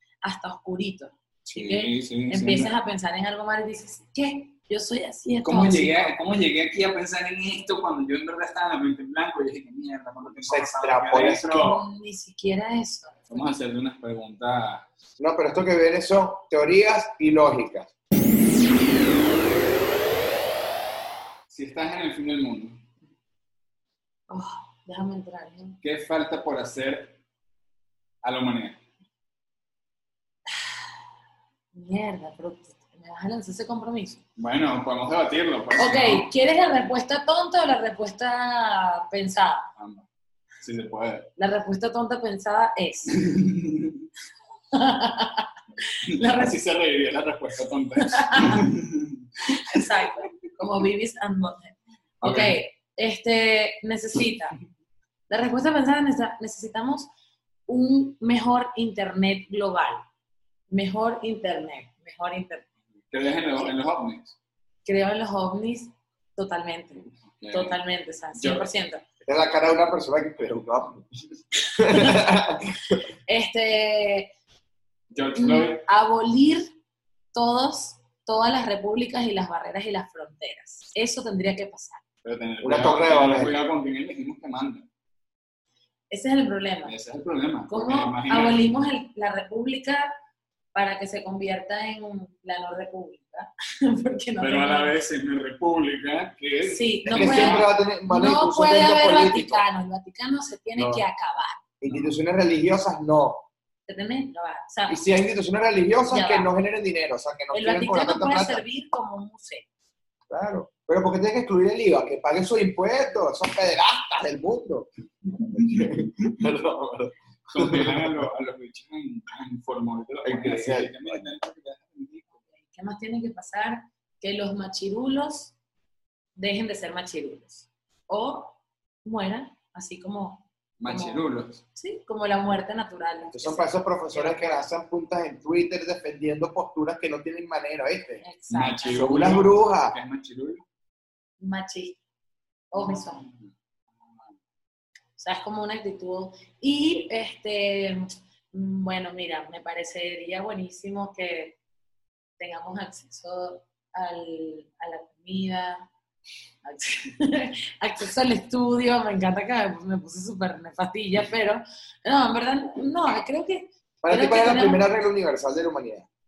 hasta oscuritos. Sí, que sí, sí. Empiezas a pensar en algo mal y dices, ¿qué? Yo soy así. de ¿Cómo tóxico". llegué, a- ¿Cómo llegué aquí a pensar en esto cuando yo en verdad estaba en la mente en blanco? Y dije, que mierda, cuando te Se extrapola. Ni siquiera eso. Vamos a hacerle unas preguntas. No, pero esto que viene son teorías y lógicas. Si estás en el fin del mundo, Oh, déjame entrar. ¿no? ¿qué falta por hacer a la humanidad? Mierda, pero te- me vas a lanzar ese compromiso. Bueno, podemos debatirlo. pues, Ok, ¿quieres la respuesta tonta o la respuesta pensada? ¿no? Ambas, Si se puede. La respuesta tonta pensada es... Así se revivió la respuesta tonta. Exacto. Como Bibis and Butthead. Ok, Ok. este, necesita. La respuesta pensada nece- necesitamos un mejor internet global. Mejor internet, mejor internet. ¿Crees en los, en los ovnis? Creo en los ovnis totalmente, Ok. totalmente, o sea, Yo- 100%. Esta es la cara de una persona que creo no. Este, George Mm. Floyd, abolir todos, todas las repúblicas y las barreras y las fronteras. Eso tendría que pasar. pero tener Una cuidado, torre de tener valores. cuidado con quién elegimos que manda. Ese es el problema. Ese es el problema. ¿Cómo porque imagínate, abolimos el- la república para que se convierta en la no república? Porque no Pero a la tenemos- vez es mi república que es Sí, no que puede, siempre va a tener van a no discusiones puede haber políticas. Vaticano. El Vaticano se tiene No. que acabar. Instituciones religiosas no. Se tiene- no va, o sea, Y si hay instituciones religiosas Ya que va. no generen dinero, o sea, que no el quieren cobrar Vaticano tanta puede plata. servir como un museo. Claro. Pero porque tienes que excluir el IVA, que paguen sus impuestos, son pederastas del mundo. Perdón, perdón. congelan a, los- a los bichos en, en formol de la Ay, moneda, que así sea. que, mira, tenés que quedar bendito. ¿Qué más tiene que pasar? Que los machirulos dejen de ser machirulos. O mueran, así como, Machirulos. sí, como la muerte natural. Estos son para esos profesores que lanzan puntas en Twitter defendiendo posturas que no tienen manera, ¿viste? Exacto. Machirulo. Son unas brujas. ¿Qué es machirulo? Machista. O misógino. O sea, es como una actitud. Y, este, mm, bueno, mira, me parecería buenísimo que tengamos acceso al, a la comida, ac- acceso al estudio. Me encanta que me, me puse súper nefastilla, pero no, en verdad, no, creo que, Para ti, Creo ¿cuál que es la tenemos- primera regla universal de la humanidad?